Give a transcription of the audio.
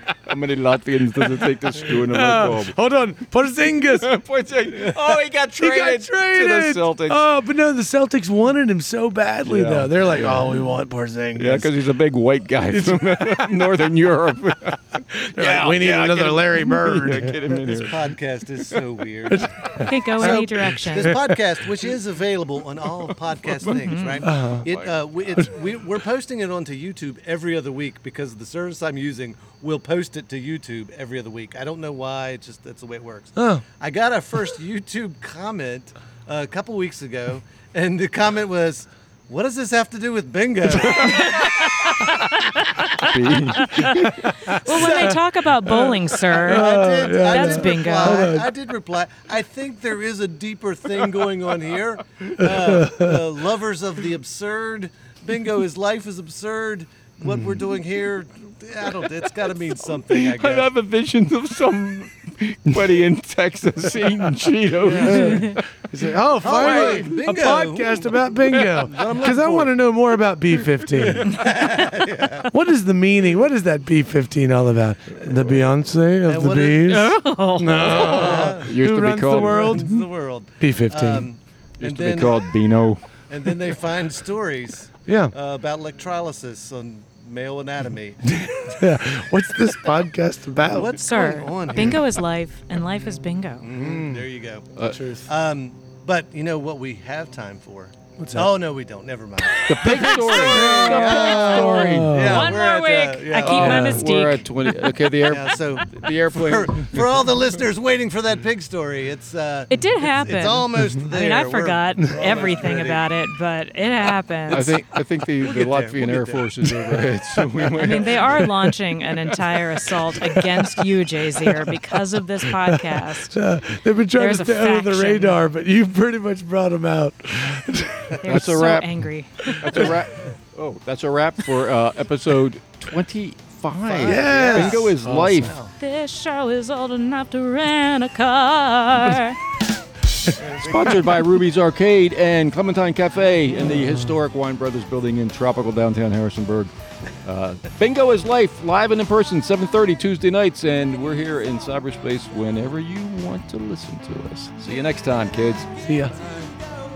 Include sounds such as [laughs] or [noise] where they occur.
[laughs] How many Latvians does it take to screw in a light [laughs] bulb? Hold on. Porzingis. Oh, he got Oh. He traded, got traded. to the Celtics. Oh, but no, the Celtics wanted him so badly, Yeah. though. They're like, oh, we want Porzingis. yeah, because he's a big white guy from [laughs] Northern Europe. [laughs] They're like, we need yeah, get another him. Larry Yeah, Bird. get him in This here. podcast is so weird. Could go So, any direction. [laughs] This podcast, which is available on all podcast things, right? It, uh, we, it's, we, we're posting it onto YouTube every other week because the service I'm using will post it to YouTube every other week. I don't know why. It's just that's the way it works. Oh. I got our first YouTube comment uh, a couple weeks ago, and the comment was, "What does this have to do with bingo?" well, when they talk about bowling, sir, Oh, I did, I That's did bingo. Reply. I did reply. I think there is a deeper thing going on here. Uh, uh, lovers of the absurd. Bingo is life is absurd. What we're doing here, I don't. It's got to mean something. I I guess. have a vision of somebody in Texas [laughs] eating Cheetos. He's like, oh, finally, right, a bingo. podcast about [laughs] bingo. Because I want to know more about [laughs] B15. What is the meaning? What is that B15 all about? The Beyonce And of the what is- bees? Used Who runs the world? It's the world. B15. Um, and Used to then, be called Beano. and then they find stories yeah. uh, about electrolysis on male [laughs] anatomy. yeah. What's this podcast about? [laughs] What's sir, going on here? Mm. bingo is life, and life is bingo. There you go. truth? Um, but you know what we have time for? What's that? Oh no, we don't. Never mind. The big story. Oh. Yeah, One we're more at, uh, week. yeah, I keep oh, my yeah. We're mystique. at 20. Okay, the, air, [laughs] yeah, [laughs] so the airplane. for, for all the listeners waiting for that pig story, it's uh, It did It's, happen. it's almost I there. mean, I We're- forgot we're almost everything ready. about it, but it happens. I think I think the, the get there, Latvian we'll get Air there. Force is [laughs] overhead, so we might I mean, they are launching an entire assault against you, Jay Zier, because of this [laughs] podcast. Uh, they've been trying There's to a stay under the faction. radar, but you pretty much brought them out. They're That's a so wrap. angry. That's a wrap. Oh, that's a wrap for uh, episode 25. Yes. Bingo is life. This show is old enough to rent a car. Sponsored by Ruby's Arcade and Clementine Cafe in the historic Wine Brothers building in tropical downtown Harrisonburg. Uh, Bingo is life, live and in person, 7.30 Tuesday nights, and we're here in cyberspace whenever you want to listen to us. See you next time, kids. See ya.